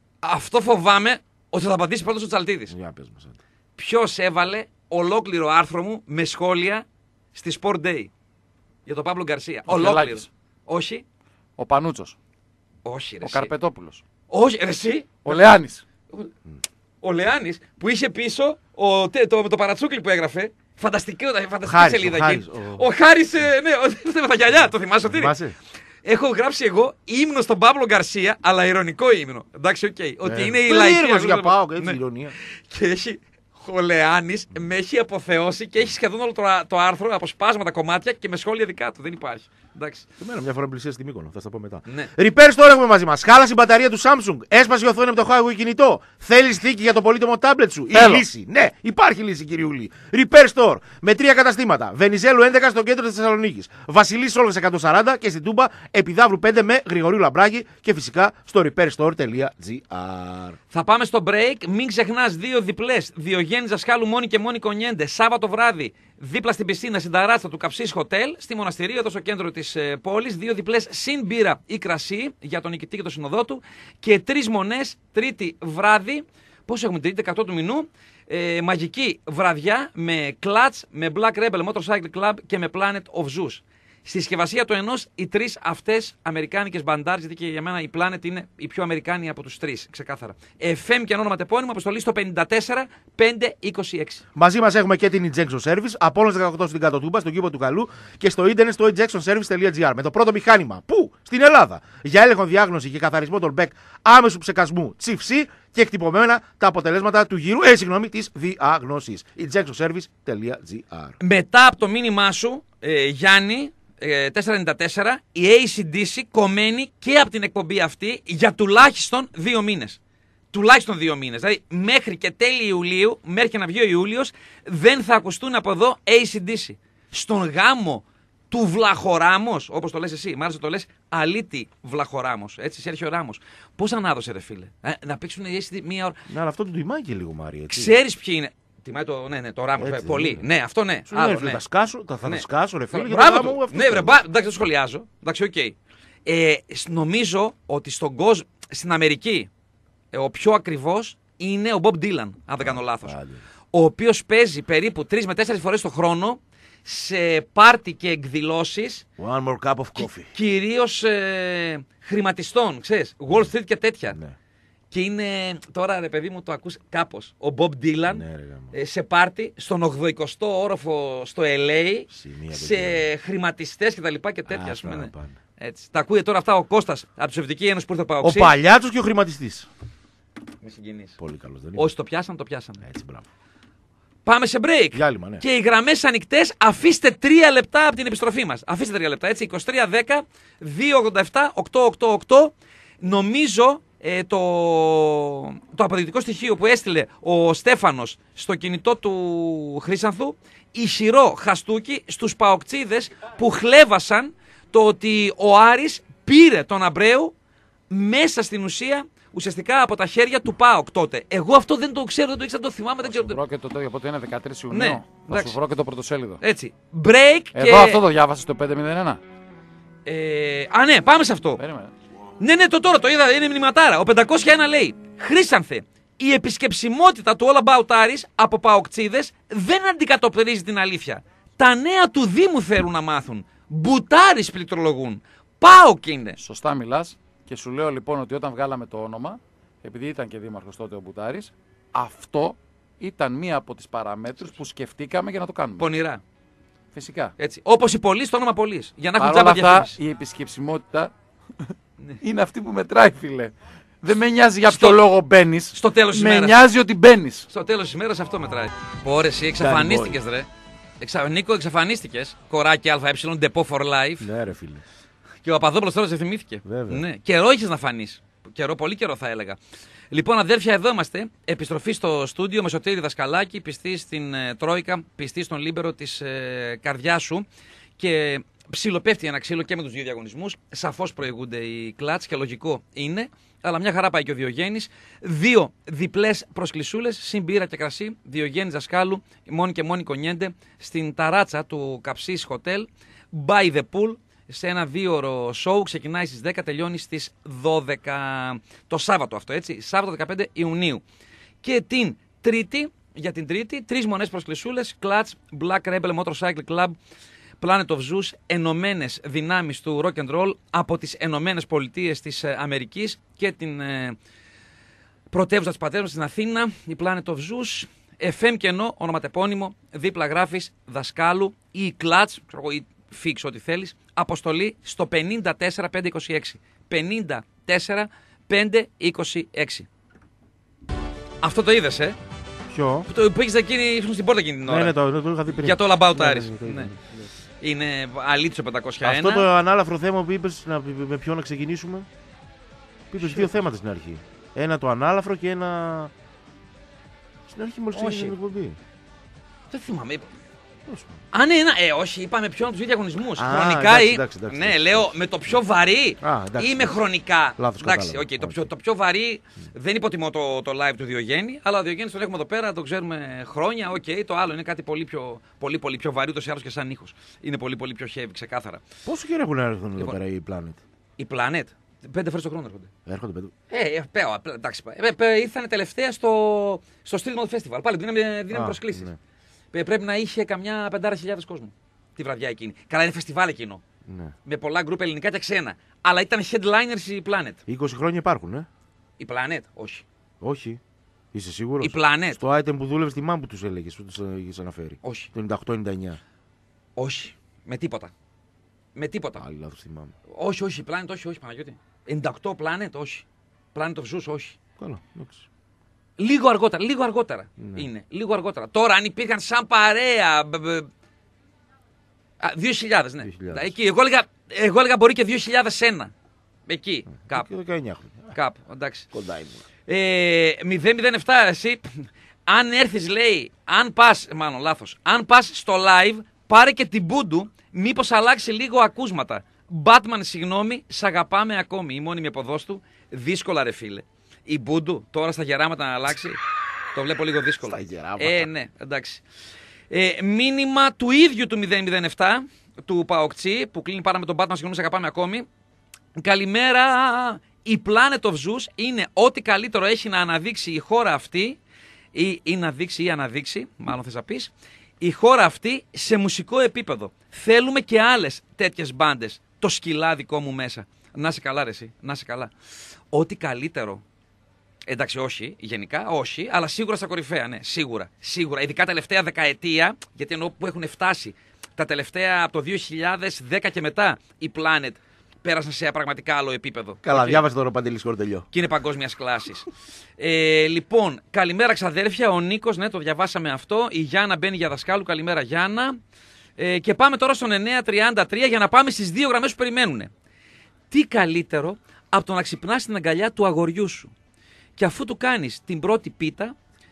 Αυτό φοβάμαι ότι θα πατήσει πρώτος ο Τσαλτίδης. Για πες μας. άντε. Ποιος έβαλε ολόκληρο άρθρο μου με σχόλια στη Sport Day; Για τον Παύλο Γκαρσία. Ο Ολόκληρο. Φελάκης. Όχι, Ο Πανούτσος. όχι, ρε. Ο εσύ. Καρπετόπουλος. Όχι, ρε, εσύ. Ο Λεάνης. Ο Λεάνης που είχε πίσω ο, τε- το, το παρατσούκλι που έγραφε. Φανταστική, φανταστική Χάρης, σελίδα ο εκεί. Χάρης, ο- Ο Χάρης, ναι, ο- με τα γυαλιά, το θυμάσαι ότι είναι. Θυμάσαι. Έχω γράψει εγώ ύμνο στον Παύλο Γκαρσία, αλλά ηρωνικό ύμνο. Εντάξει, οκ. Ότι Ε, είναι η περίεργος λαϊκή. για αυτό- πάω και έτσι Ναι. ηρωνία. Και έχει. Ο Λεάνη με έχει αποθεώσει και έχει σχεδόν όλο το, το άρθρο από σπάσματα κομμάτια και με σχόλια δικά του. Δεν υπάρχει. Εντάξει. Και εμένα μια φορά πλησίασε στη Μύκονο, θα στα πω μετά. Ναι. Repairs τώρα έχουμε μαζί μας. Χάλασε η μπαταρία του Samsung. Έσπασε η οθόνη από το Huawei κινητό. Θέλει θήκη για το πολύτιμο τάμπλετ σου. Θέλω. Η λύση. Ναι, υπάρχει λύση, κυριούλη. Repair Store με τρία καταστήματα. Βενιζέλου 11 στο κέντρο της Θεσσαλονίκης. Βασιλής Όλο 140 και στην Τούμπα Επιδαύρου 5 με Γρηγορίου Λαμπράκη και φυσικά στο repairstore.gr. Θα πάμε στο break. Μην ξεχνάς δύο διπλές. Διογέννη Ζασκάλου μόνη και μόνη κονιέντε. Σάββατο βράδυ δίπλα στην πισίνα στην ταράτσα του Καψής Hotel στη Μοναστηρία, εδώ στο κέντρο της ε, πόλης. Δύο διπλές συν μπύρα ή κρασί για τον νικητή και τον συνοδό του. Και τρεις μονές τρίτη βράδυ. Πόσο έχουμε τρίτη, 100 του μηνού. Ε, μαγική βραδιά με Clutch, με Black Rebel Motorcycle Club και με Planet of Zeus. Στη συσκευασία του ενός, οι τρεις αυτές αμερικάνικες μπαντάρ, γιατί και για μένα η Planet είναι η πιο αμερικάνη από τους τρεις, ξεκάθαρα. FM και όνομα τεπώνυμο, αποστολή στο 54-526. Μαζί μας έχουμε και την Injection Service, από όλες 18 στην Κατοτούμπα, στον κήπο του Καλού και στο ίντερνετ στο injectionservice.gr. Με το πρώτο μηχάνημα. Πού; Στην Ελλάδα. Για έλεγχο διάγνωση και καθαρισμό των μπέκ άμεσου ψεκασμού Chief C και εκτυπωμένα τα αποτελέσματα του γύρου, ε, συγγνώμη, της διάγνωσης. Injectionservice.gr. Μετά από το μήνυμά σου, ε, Γιάννη, ε, 494, η ACDC κομμένη και από την εκπομπή αυτή για τουλάχιστον δύο μήνες. Τουλάχιστον δύο μήνες. Δηλαδή μέχρι και τέλη Ιουλίου, μέχρι και να βγει ο Ιούλιος, δεν θα ακουστούν από εδώ ACDC. Στον γάμο του Βλαχοράμος, όπως το λες εσύ. Μ' άρεσε το λες αλήτη Βλαχοράμος. Έτσι, Σέρχιο Ράμος. Πώς ανάδοσε, ρε φίλε. Ε, να παίξουν οι AC μία ώρα. Ναι, αλλά αυτό το τιμάει και λίγο Μάρι. έτσι. Ξέρεις ποιοι είναι; Τιμάει το, ναι, ναι, το Ράμο. Έτσι, Πολύ. ναι, Ναι, αυτό ναι. Σου λέει, ρε Άλλο, φίλε, ναι. θα σκάσω, θα, θα Ναι. σκάσω, ρε φίλε. για το Μπράβο γάμο του. μου, αυτό Ναι, το βρε, λέω. μπα- εντάξει, δεν το σχολιάζω. Εντάξει, οκ. Ε, σ- νομίζω ότι στον κόσμο, στην Αμερική, ε, ο πιο ακριβώ είναι ο Bob Dylan, αν δεν κάνω λάθος. Άντε. Ο οποίος παίζει περίπου 3 με 4 φορές το χρόνο σε πάρτι και εκδηλώσεις One more cup of coffee. κυρίως ε, χρηματιστών, ξέρεις, Wall Street και τέτοια. Ναι. Και είναι, τώρα ρε παιδί μου το ακούς κάπως, ο Bob Dylan Ναι, ρε, γάμο. ε, σε πάρτι στον 80ο όροφο στο LA Σημεία, σε παιδιά. χρηματιστές και τα λοιπά και τέτοια. ας Άστα πούμε, να ναι. πάνε. Έτσι. Τα ακούει τώρα αυτά ο Κώστας από τη Σοβιετική Ένωση που ήρθε ο Ο Παοξή. παλιάτσος και ο χρηματιστής. Με συγκινείς. Πολύ καλός, δεν είναι. Όσοι το πιάσαν, το πιάσαν. Έτσι, μπράβο. Πάμε σε break. Διάλειμμα, ναι. Και οι γραμμές ανοιχτές, αφήστε τρία λεπτά από την επιστροφή μας. Αφήστε τρία λεπτά, έτσι. 2310 287 888. Νομίζω ε, το, το αποδεικτικό στοιχείο που έστειλε ο Στέφανος στο κινητό του Χρήσανθου ισχυρό χαστούκι στους παοκτσίδες που χλέβασαν το ότι ο Άρης πήρε τον Αμπρέου μέσα στην ουσία ουσιαστικά από τα χέρια του ΠΑΟΚ τότε. Εγώ αυτό δεν το ξέρω, δεν το ήξερα, δεν το θυμάμαι, δεν Θα σου ξέρω. βρω και το τέτοιο, πότε είναι 13 Ιουνίου. Ναι, θα εντάξει. σου βρω και το πρωτοσέλιδο. Έτσι. Break και. Εδώ αυτό το διάβασες το 501. Ε, α, ναι, πάμε σε αυτό. Περίμενε. Ναι, ναι, το τώρα το είδα, είναι μνηματάρα. Ο 501 λέει: Χρήσανθε, η επισκεψιμότητα του All About Aris από παοκτσίδες δεν αντικατοπτρίζει την αλήθεια. Τα νέα του Δήμου θέλουν να μάθουν. Μπουτάρις πληκτρολογούν. Πάοκ είναι. Σωστά μιλάς. Και σου λέω λοιπόν ότι όταν βγάλαμε το όνομα, επειδή ήταν και δήμαρχος τότε ο Μπουτάρη, αυτό ήταν μία από τις παραμέτρους που σκεφτήκαμε για να το κάνουμε. Πονηρά. Φυσικά. Έτσι. Όπως η Πολύ, το όνομα Πολύ. Για να έχουν Παρ' όλα τζάμπα αυτά, διαφήμιση. η επισκεψιμότητα είναι αυτή που μετράει, φίλε. Δεν με νοιάζει για Στο- ποιο λόγο μπαίνεις. στο τέλος της Με ημέρας. νοιάζει ότι μπαίνεις. Στο τέλος της ημέρας αυτό μετράει. Ωραία, εσύ εξαφανίστηκες, ρε. Εξα... Νίκο, εξαφανίστηκες. Κοράκι ΑΕ, Depot for Life. Ναι, ρε φίλε. Και ο Παπαδόπουλος τώρα σε θυμήθηκε. Βέβαια. Ναι. Καιρό είχε να φανείς. Καιρό, πολύ καιρό θα έλεγα. Λοιπόν, αδέρφια, εδώ είμαστε. Επιστροφή στο στούντιο με Σωτήρη Δασκαλάκη, πιστή στην ε, Τρόικα, πιστή στον Λίμπερο της ε, καρδιάς σου. Και ψιλοπέφτει ένα ξύλο και με τους δύο διαγωνισμούς. Σαφώς προηγούνται οι κλατς και λογικό είναι. Αλλά μια χαρά πάει και ο Διογέννης. Δύο διπλές προσκλησούλες, συν μπύρα και κρασί. Διογέννης Δασκάλου, μόνη και μόνη κονιέντε, στην ταράτσα του Καψής Hotel, by the pool, σε ένα δίωρο show. Ξεκινάει στις 10, τελειώνει στις 12. Το Σάββατο αυτό, έτσι. Σάββατο 15 Ιουνίου. Και την Τρίτη, για την Τρίτη, τρεις μονές προσκλησούλες. Clutch, Black Rebel Motorcycle Club, Planet of Zeus, ενωμένες δυνάμεις του rock and roll από τις Ενωμένες Πολιτείες της Αμερικής και την ε, πρωτεύουσα της πατέρας στην Αθήνα, η Planet of Zeus. FM κενό, ονοματεπώνυμο, δίπλα γράφεις δασκάλου ή κλατς, ξέρω εγώ, ή φίξ, ό,τι θέλεις. Αποστολή στο 54526. 54526. Αυτό το είδες, ε; Ποιο; Που, το, που είχε εκείνη, ήσουν στην πόρτα εκείνη την ώρα. Ναι, ναι, το, το, το είχα δει πριν. Για το All About Ναι, ναι, Aris. ναι, το είδα, Ναι. ναι. Είναι αλήθεια 501. Αυτό το ανάλαφρο θέμα που είπες, με ποιο να ξεκινήσουμε. Είπες δύο θέματα στην αρχή. Ένα το ανάλαφρο και ένα. Στην αρχή μόλις Όχι. ξεκίνησε την εκπομπή. Δεν θυμάμαι. Είπα- Τέλος πάντων. Α, ναι, ένα, ε, όχι, είπαμε ποιον τους δύο διαγωνισμούς. Α, Χρονικά εντάξει, ή. εντάξει, εντάξει, ναι, εντάξει, λέω εντάξει. με το πιο βαρύ Α, εντάξει, ή με εντάξει. χρονικά. Λάθος εντάξει, κατάλαβα. οκ, το, Οκ. πιο, το πιο βαρύ δεν υποτιμώ το, το live του Διογέννη, αλλά ο Διογέννης τον έχουμε εδώ πέρα, τον ξέρουμε χρόνια. Οκ, το άλλο είναι κάτι πολύ, πιο, πολύ, πολύ πιο βαρύ, ούτως ή άλλως και σαν ήχος. Είναι πολύ, πολύ πιο heavy, ξεκάθαρα. Πόσο καιρό έχουν έρθει εδώ Λοιπόν. πέρα οι Planet; Η Planet, πέντε φορές το χρόνο έρχονται. Έρχονται πέντε. Ε, ε, πέω, απλά, εντάξει. Ε, ε, ήρθαν τελευταία στο, στο Street Mode Festival. Πάλι δίναμε, δίναμε Α, προσκλήσεις. ναι. Πρέπει να είχε καμιά πεντάρα χιλιάδες κόσμο τη βραδιά εκείνη. Καλά, είναι φεστιβάλ εκείνο. Ναι. Με πολλά γκρουπ ελληνικά και ξένα. Αλλά ήταν headliners η Planet. 20 χρόνια υπάρχουν, ε. Η Planet, όχι. Όχι. Είσαι σίγουρος; Η Planet, Στο item που δούλευε στη μάμπου τους έλεγες, που τους είχε αναφέρει. όχι. Το 98-99. Όχι. Με τίποτα. Με τίποτα. Πάλι λάθος θυμάμαι. Όχι, όχι. Planet, όχι, όχι, Παναγιώτη. 98 Planet, όχι. Planet of Zeus, όχι. Καλά, εντάξει. Λίγο αργότερα, λίγο αργότερα Ναι. είναι. Λίγο αργότερα. Τώρα, αν υπήρχαν σαν παρέα. μπ, μπ, Α, 2000, ναι. 2000. Εκεί, εγώ έλεγα, εγώ έλεγα μπορεί και 2001. Εκεί, κάπου. Και 19 χρόνια. Κάπου, εντάξει. Κοντά ήμουν. Ε, 007, εσύ, αν έρθεις λέει, αν πας, μάλλον λάθος, αν πας στο live, πάρε και την Μπούντου Μήπως αλλάξει λίγο ακούσματα. Batman, συγγνώμη, σ' αγαπάμε ακόμη. Η μόνιμη εποδό του. Δύσκολα, ρε φίλε. Η Μπούντου τώρα στα γεράματα να αλλάξει. Το βλέπω λίγο δύσκολο. Στα γεράματα. Ε, ναι, εντάξει. Ε, μήνυμα του ίδιου του 007, του Παοκτσί, που κλείνει πάρα με τον Batman, συγγνώμη, σε αγαπάμε ακόμη. Καλημέρα. Η Planet of Zeus είναι ό,τι καλύτερο έχει να αναδείξει η χώρα αυτή, ή, ή να δείξει ή αναδείξει, μάλλον θες να πεις, η χώρα αυτή σε μουσικό επίπεδο. Θέλουμε και άλλες τέτοιες μπάντες. Το σκυλά δικό μου μέσα. Να σε καλά ρε εσύ, να σε καλά. Ό,τι καλύτερο Εντάξει, όχι, γενικά, όχι, αλλά σίγουρα στα κορυφαία, ναι, σίγουρα. Σίγουρα. Ειδικά τα τελευταία δεκαετία, γιατί εννοώ που έχουν φτάσει τα τελευταία από το 2010 και μετά η Planet πέρασαν σε πραγματικά άλλο επίπεδο. Καλά, Όχι. διάβασε τώρα ο Παντελής Κορτελιό. Και είναι παγκόσμιας κλάσης. ε, λοιπόν, καλημέρα ξαδέρφια. Ο Νίκος, ναι, το διαβάσαμε αυτό. Η Γιάννα μπαίνει για δασκάλου. Καλημέρα, Γιάννα. Ε, και πάμε τώρα στον 933 για να πάμε στις δύο γραμμές που περιμένουν. Τι καλύτερο από το να ξυπνάς στην αγκαλιά του αγοριού σου; Και αφού του κάνεις την πρώτη πίτα,